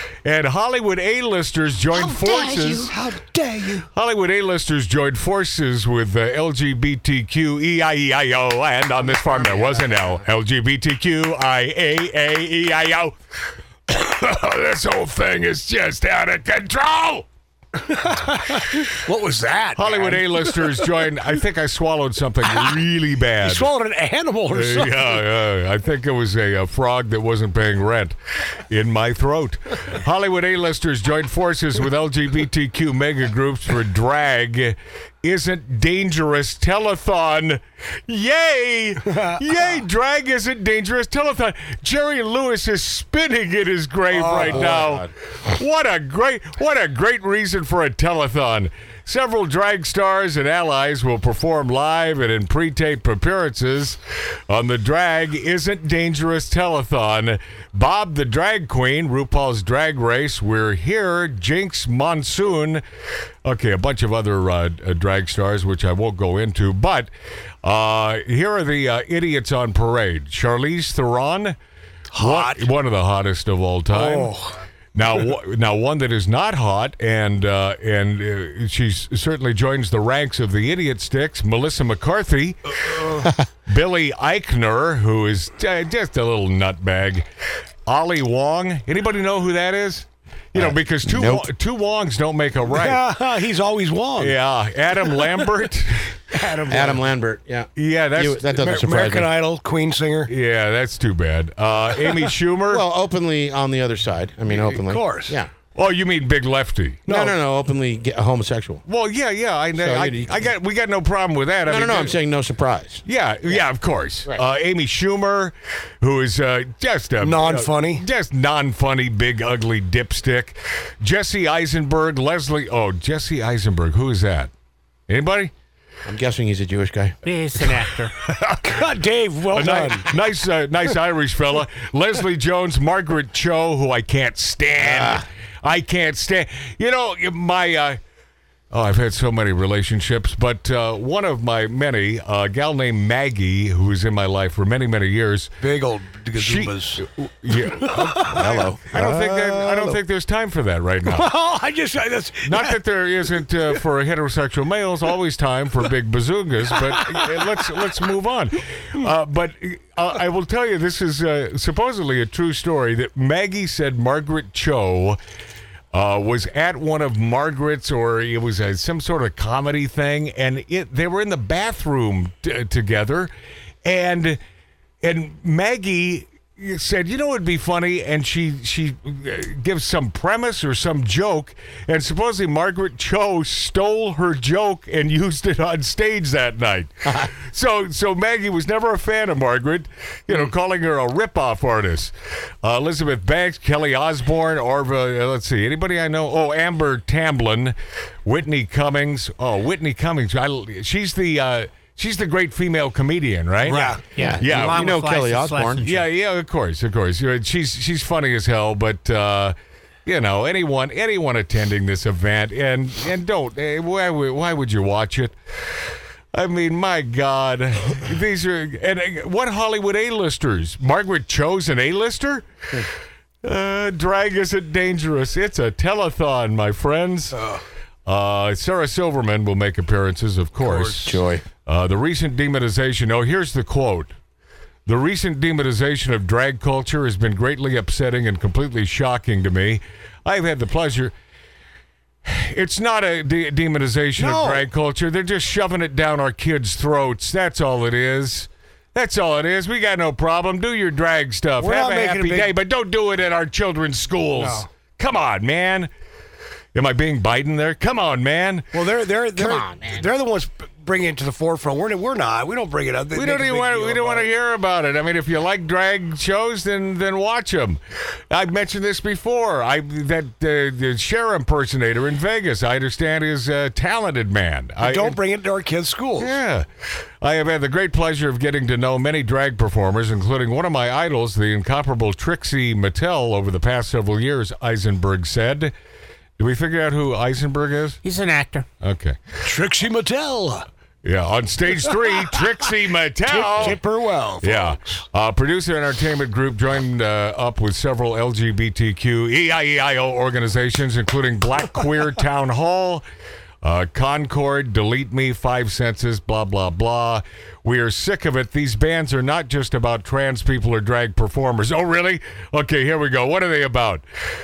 And Hollywood A-listers joined How dare you? forces. How dare you? Hollywood A-listers joined forces with uh, LGBTQ EIEIO, and on this farm there was an L. LGBTQ IAAEIO. this whole thing is just out of control. What was that? Hollywood? A-listers joined. I think I swallowed something really bad. You swallowed an animal or Uh, something. yeah, yeah, I think it was a, a frog that wasn't paying rent in my throat. Hollywood A-listers joined forces with LGBTQ mega groups for drag isn't dangerous telethon. Yay! Yay! Drag isn't dangerous telethon. Jerry Lewis is spinning in his grave oh, right now. What a great what a great reason for a telethon. Several drag stars and allies will perform live and in pre-taped appearances on the Drag Isn't Dangerous telethon. Bob the Drag Queen, RuPaul's Drag Race, We're Here, Jinkx Monsoon. Okay, a bunch of other uh, uh, drag stars, which I won't go into. But uh, here are the uh, idiots on parade. Charlize Theron, Hot. One, one of the hottest of all time. Oh. Now, w- now one that is not hot, and uh, and uh, she certainly joins the ranks of the idiot sticks. Melissa McCarthy, Billy Eichner, who is uh, just a little nutbag. Ali Wong. Anybody know who that is? You know, because two nope. Wo- two Wongs don't make a right. He's always Wong. Yeah, Adam Lambert. Adam, Adam Lambert. Yeah. Yeah, that's You- that doesn't Amer- surprise American me. Idol, Queen singer. yeah, that's too bad. Uh, Amy Schumer. Well, openly on the other side. I mean, openly. Of course. Yeah. Oh, you mean Big Lefty? No, no, no. Openly ge- homosexual. Well, yeah, yeah. I, So I, you- I got we got no problem with that. I No, no, mean, no. that- I'm saying no surprise. Yeah, yeah, of course. Right. Uh, Amy Schumer, who is uh, just a Non-funny. uh, just non-funny, big ugly dipstick. Jesse Eisenberg, Leslie. Oh, Jesse Eisenberg. Who is that? Anybody? I'm guessing he's a Jewish guy. He's an actor. God, Dave, well A done. nice, nice, uh, nice Irish fella. Leslie Jones, Margaret Cho, who I can't stand. I can't stand. You know, my. Uh, oh, I've had so many relationships, but uh, one of my many, a gal named Maggie, who was in my life for many, many years. Big old She, gazoomas. yeah, Hello. I don't think that, I don't think there's time for that right now. Oh, I just I, that's Not that there isn't uh, for heterosexual males always time for big bazookas, but uh, let's let's move on. Uh, but uh, I will tell you, this is uh, supposedly a true story that Maggie said Margaret Cho. Uh, was at one of Margaret's, or it was a, some sort of comedy thing, and it they were in the bathroom t- together, and and Maggie said, "You know, it'd be funny," and she she uh, gives some premise or some joke, and supposedly Margaret Cho stole her joke and used it on stage that night. so so Maggie was never a fan of Margaret, you know, calling her a ripoff artist. Uh, Elizabeth Banks, Kelly Osbourne, Orva. Uh, let's see, anybody I know? Oh, Amber Tamblyn, Whitney Cummings. Oh, Whitney Cummings. I, she's the. Uh, She's the great female comedian, right? Yeah. Yeah, Yeah, Along you know Kelly License Osbourne. Yeah, yeah, of course, of course. She's she's funny as hell, but uh, you know, anyone anyone attending this event and and don't eh, why would- why would you watch it? I mean, my God, these are and uh, what Hollywood A-listers? Margaret Cho's an A-lister. Uh, drag isn't dangerous. It's a telethon, my friends. Uh, Sarah Silverman will make appearances, of course. Joy. Uh, the recent demonization. Oh, here's the quote. The recent demonization of drag culture has been greatly upsetting and completely shocking to me. I've had the pleasure. It's not a de- demonization No. of drag culture. They're just shoving it down our kids' throats. That's all it is. That's all it is. We got no problem. Do your drag stuff. We're Have a making a happy big- day, but don't do it at our children's schools. No. Come on, man. Am I being Biden there? Come on, man. well, they're they're they're on, man. they're the ones bringing it to the forefront. We're we're not. We don't bring it up. They We don't even want. We don't want to hear about it. I mean, if you like drag shows, then then watch them. I've mentioned this before. I that uh, the Cher impersonator in Vegas. I understand is a talented man. I Don't bring it to our kids' schools. Yeah. I have had the great pleasure of getting to know many drag performers, including one of my idols, the incomparable Trixie Mattel, over the past several years, Eisenberg said. Did we figure out who Eisenberg is? He's an actor. Okay. Trixie Mattel. Yeah, on stage three, Trixie Mattel. Tip her well. Yeah. Uh, Producer Entertainment Group joined uh, up with several LGBTQ EIEIO organizations, including Black Queer Town Hall, uh, Concord, Delete Me, Five Senses, blah, blah, blah. We are sick of it. These bands are not just about trans people or drag performers. Oh, really? Okay, here we go. What are they about?